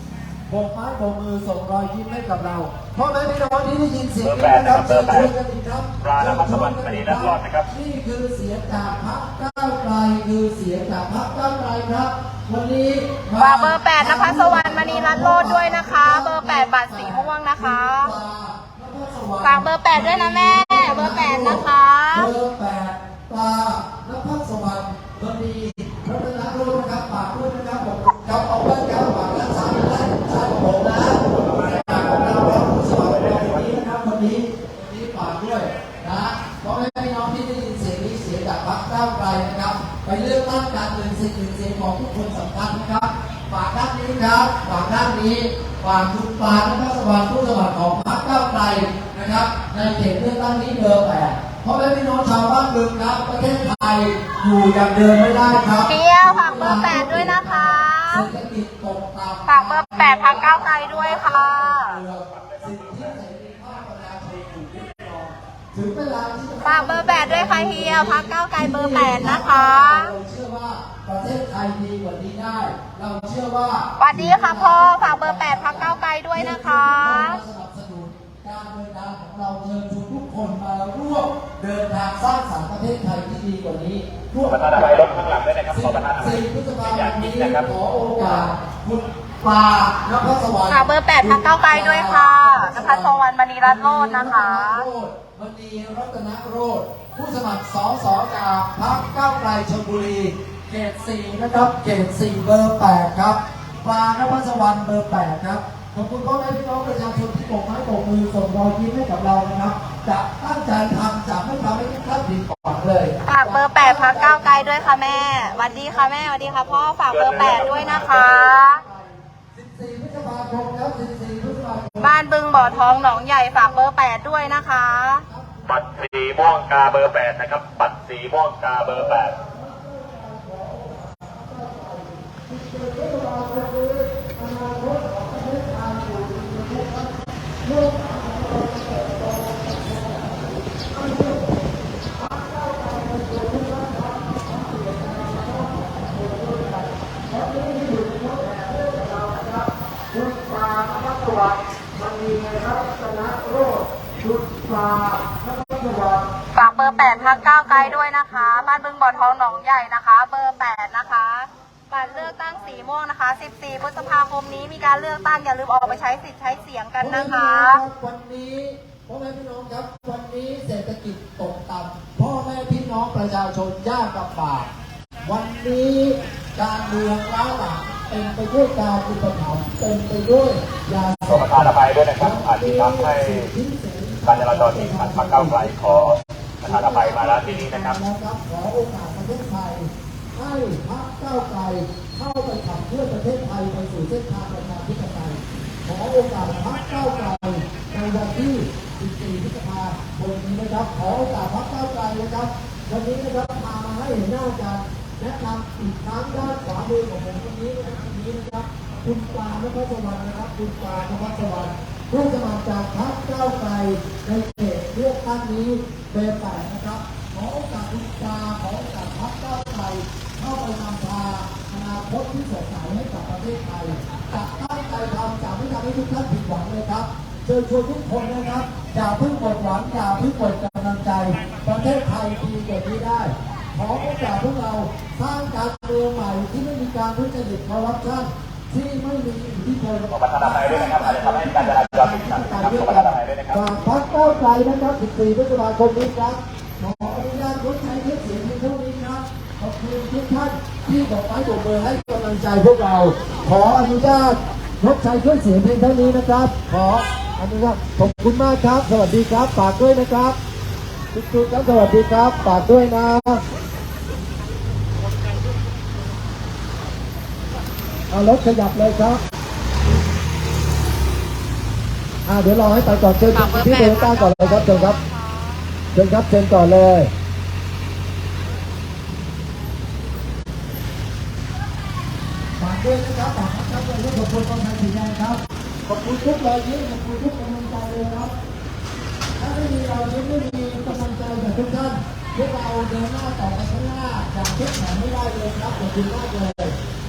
โบกไม้โบกมือส่งรอยยิ้มให้กับเราเพราะแม่พี่น้องที่ได้ยินเสียงนี้นะครับเชิญชวนกันอีกครับปลาณพัสวรรค์มณีรัตน์รอดนะครับนี่คือเสียงจากพรรคก้าวไกลคือเสียงจากพรรคก้าวไกลครับวันนี้มฝากเบอร์8นภัสวรรค์มณีรัตน์โลดด้วยนะคะ เบอร์8บัตรสีม่วงนะคะฝากเบอร์8ด้วยนะแม่ เบอร์8นะคะ เบอร์แปดปลานภัสสวรรค์บดีรัตนโรจน์นะครับฝากด้วยนะครับผมครับเอาไว้ครับฝากด้านซ้ายด้านซ้ายของผมนะฝากของเราครับสมัครในวันนี้นะครับวันนี้วันนี้ฝากด้วยนะเพราะให้พี่น้องที่ได้ยินเสียงนี้เสียงจากพรรคก้าวไกลนะครับ ไปเลือกตั้งการเมืองสิ่งหนึ่งเสียงของทุกคนสำคัญนะครับฝากด้านนี้ครับฝากด้านนี้ฝากคุณปานนภัสสวรรค์ผู้สมัครของพรรคก้าวไกล นะครับ ในเขตเลือกตั้งนี้เบอร์แปดเพราะแม่พี่น้องชาวบ้านบึงครับประเทศไทยอยู่อย่างเดิมไม่ได้ครับเปรี้ยวฝากเบอร์8ด้วยนะคะเศรษฐกิจตกต่ำฝากเบอร์8พักก้าวไกลด้วยค่ะสิทธิเสรีภาพประชาชนถูกริดรอนถึงถึงเวลาที่จะฝากเบอร์แปดด้วยค่ะเฮียพักก้าวไกลเบอร์แปดนะคะเราเชื่อว่าประเทศไทยดีกว่านี้ได้ เราเชื่อว่าสวัสดีค่ะพ่อฝากเบอร์แปดพักก้าวไกลด้วยนะคะสนับสนุน การเดินทางของเราเชิญชวนทุกคนมาร่วมเดินทางสร้างสรรค์ประเทศไทยที่ดีกว่านี้ร่วมประธานอภัยรถข้างหลังด้วยนะครับขอประธานอภัยสี่พฤษภาคอย่ามคินี้ดนะครับขอโอกาสคุณปลานภสวรรค์ฝากเบอร์แปดพักก้าวไกลด้วยค่ะนภัสสวรรณมณีรัตน์โรจน์นะคะมณีรัตนโรจน์ผู้สมัครสสจากพรรคก้าวไกลชลบุรีเขตสี่นะครับเขตสี่เบอร์แปดครับปลานภสวรรค์เบอร์แปดครับ ขอบคุณพ่อแม่พี่น้องประชาชนที่โบกไม้โบกมือส่งรอยยิ้มให้กับเรานะครับ จะตั้งใจทำจะไม่ทำให้ทุกท่านผิดหวังเลยฝากเบอร์แปดพักก้าวไกลด้วยค่ะแม่สวัสดีค่ะแม่สวัสดีค่ะพ่อฝากเบอร์แปดด้วยนะคะ 14พฤษภาคมครับ14พฤษภาคมบ้านบึงบ่อทองหนองใหญ่ฝากเบอร์แปดด้วยนะคะ บัตรสีม่วงกาเบอร์แปดนะครับ บัตรสีม่วงกาเบอร์แปด คุณปลานภสวรรค์มณีรัตนโรจน์คุณปลานภสวรรค์ ฝากเบอ ร์แปดพักก้าวไกลด้วยนะคะ บ้านบึงบ่อทองหนองใหญ่นะคะ เบอร์แปดนะคะบัตรเลือกตั้งสีม่วงนะคะ 14 พฤษภาคมนี้มีการเลือกตั้งอย่าลืมออกไปใช้สิทธิ์ใช้เสียงกันนะคะวันนี้พ่อแม่พี่น้องครับวันนี้เศรษฐกิจตกต่ำพ่อแม่พี่น้องประชาชนยากลำบากวันนี้การเมืองล้าหลังเป็นไปด้วยการอุปถัมภ์เป็นไปด้วยยาขอประธานอภัยด้วยนะครับอาจจะทำให้การจราจรติดขัดพักเก้าวไกลขอ ประธานอภัยมาแล้วที่นี้นะครับนะครับขอโอกาสประเทศไทยให้พรรคก้าวไกลเข้าไปขับเคลื่อนประเทศไทยไปสู่เส้นทางประชาธิปไตยขอโอกาสพรรคก้าวไกลในวันที่14พฤษภาคมนี้นะครับขอโอกาสพรรคก้าวไกลนะครับวันนี้นะครับพามาให้เห็นหน้ากันแนะนำอีกครั้งด้านขวามือของผมตรงนี้นะครับนี้นะครับคุณปานภัสวรรค์นะครับ คุณปานภัสวรรค์ผู้สมัครจากพรรคก้าวไกลใน เลือกตั้งนี้เบอร์แปดนะครับ ขอโอกาสคุณปลาขอโอกาสพรรคก้าไกลเข้าไปนำพาอนาคตที่สดใสให้กับประเทศไทยจะตั้งใจทำจะไม่ทำให้ทุกท่านผิดหวังเลยครับเชิญชวนทุกคนนะครับอย่าเพิ่งหมดหวังอย่าเพิ่งหมดกำลังใจ ประเทศไทยดีกว่านี้ได้ ขอโอกาสพวกเราสร้างการเมืองใหม่ที่ไม่มีการทุจริตคอร์รัปชันที่ไม่มีอิทธิพลขอประธานอภัยด้วยนะครับอาจจะทำให้การจรา นะครับ 14 พฤษภาคมนี้ครับ ขออนุญาตลดใช้เครื่องเสียงในเท่านี้ครับ ขอบคุณทุกท่านที่บอกไม้บอกเบอร์ให้กำลังใจพวกเรา ขออนุญาตลดใช้เครื่องเสียงเพียงเท่านี้นะครับ ขออนุญาตขอบคุณมากครับ สวัสดีครับ ฝากด้วยนะครับ ทุกๆครับ สวัสดีครับ ฝากด้วยนะเอารถขยับเลยครับ อ่าเดี๋ยวรอให้ไปก่อนเชิญฝากเบอร์ที่แปเดิดนต้าก่อนเลยครับเชิญครับเชิญครับเชิญก่อนเลยฝากด้วยนะครับฝากครับด้วยขอบคุณคนไทยสีแดงครับขอบคุณทุกรอยยิ้มขอบคุณทุกกำลังใจเลยครับถ้าไม่มีรอยยิ้มไม่มีกำลังใจจากทุกท่านพวกเราเดินหน้าต่อไปข้างหน้าอย่างเข้มแข็งไม่ได้เลยครับขอบคุณมากเลย